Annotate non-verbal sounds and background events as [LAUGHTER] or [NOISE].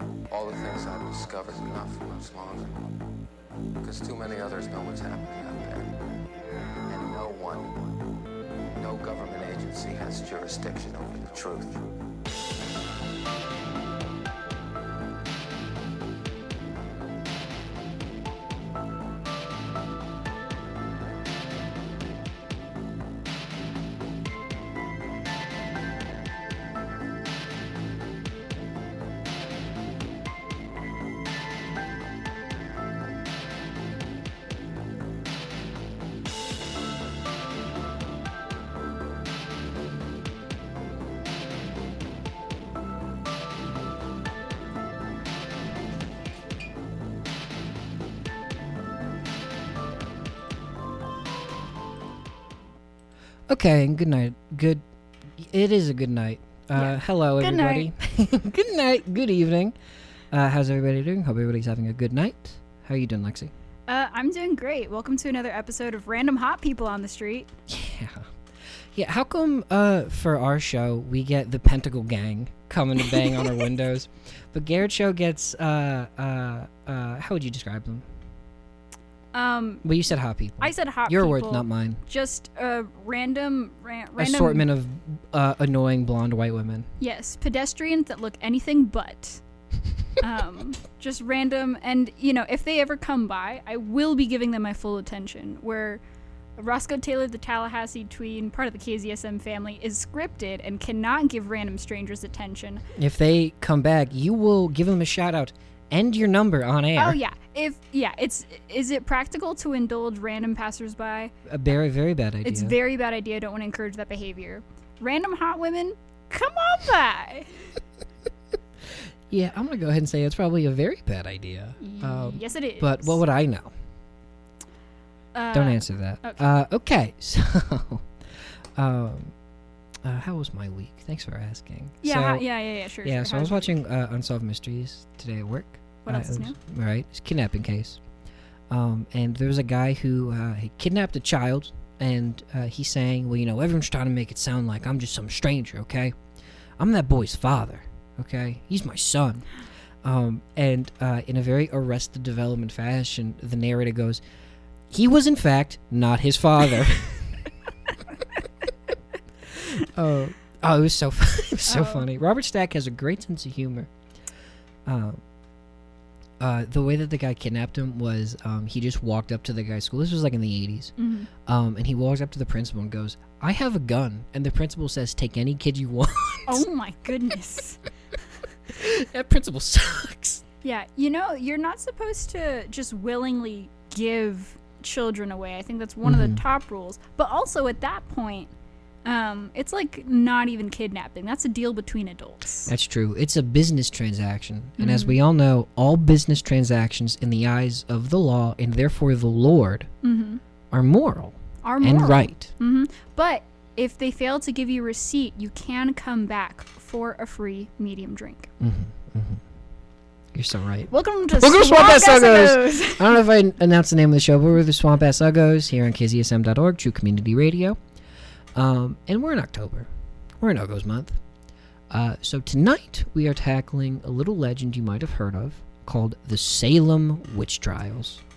all the things I've discovered, but not for much longer. Because too many others know what's happening out there. And no one, no government agency has jurisdiction over the truth. Okay, and good night. Good. It is a good night. Uh, Yeah. Hello, Good everybody. [LAUGHS] night. good night. Good evening. Uh, how's everybody doing? Hope everybody's having a good night. How you doing, Lexi? Uh, I'm doing great. Welcome to another episode of Random Hot People on the Street. Yeah. Yeah. How come uh, for our show we get the Pentacle Gang coming to bang [LAUGHS] on our windows, but Garrett Show gets uh, uh, uh, how would you describe them? Um, Well, you said hot people. I said hot Your people. words, not mine. Just a random, ran- random Assortment of uh, annoying blonde white women. Yes, pedestrians that look [LAUGHS] anything but. um, just random, and you know, if they ever come by, I will be giving them my full attention. Where Roscoe Taylor, the Tallahassee tween, part of the KZSM family, is scripted and cannot give random strangers attention. If they come back, you will give them a shout out and your number on air. Oh yeah, if yeah, it's is it practical to indulge random passersby? A very, very bad idea. It's very bad idea. Don't want to encourage that behavior. Random hot women, come on by. yeah, I'm gonna go ahead and say it's probably a very bad idea. Um, yes, it is. But what would I know? uh, Don't answer that. okay. Uh, okay. [LAUGHS] So, um, uh, how was my week? Thanks for asking. Yeah, So, hi- yeah, yeah, yeah. Sure. yeah. sure. So I How's was your- watching uh, Unsolved Mysteries today at work. What Uh, else is it was- new? Right, it's a kidnapping case. Um, and there was a guy who uh, he kidnapped a child, and uh, he's saying, "Well, you know, everyone's trying to make it sound like I'm just some stranger, okay? I'm that boy's father, okay? He's my son." Um, and uh, in a very Arrested Development fashion, the narrator goes, "He was in fact not his father." [LAUGHS] [LAUGHS] oh, oh, it was so [LAUGHS] fun. it was so Oh. funny. Robert Stack has a great sense of humor. Um, uh, the way that the guy kidnapped him was um, he just walked up to the guy's school. This was like in the 80s. Mhm. Um, and he walks up to the principal and goes, I have a gun. And the principal says, Take any kid you want. [LAUGHS] Oh my goodness. that principal sucks. yeah, you know, you're not supposed to just willingly give children away. I think that's one of Mhm. the top rules. But also at that point, um, it's like not even kidnapping. That's a deal between adults. That's true. It's a business transaction. And as we all know, all business transactions, in the eyes of the law and therefore the Lord, Mm-hmm. are moral, Mm-hmm. Are moral. and right. hmm But if they fail to give you a receipt, you can come back for a free medium drink. hmm hmm You're so right. Welcome to Welcome to Swamp Swamp Ass Uggos. [LAUGHS] Uggos. I don't know if I n- announced the name of the show, but we're the Swamp Ass Uggos here on KZSM.org, True Community Radio. Um, and we're in October. We're in Uggos month. Uh, so tonight we are tackling a little legend you might have heard of called the Salem Witch Trials.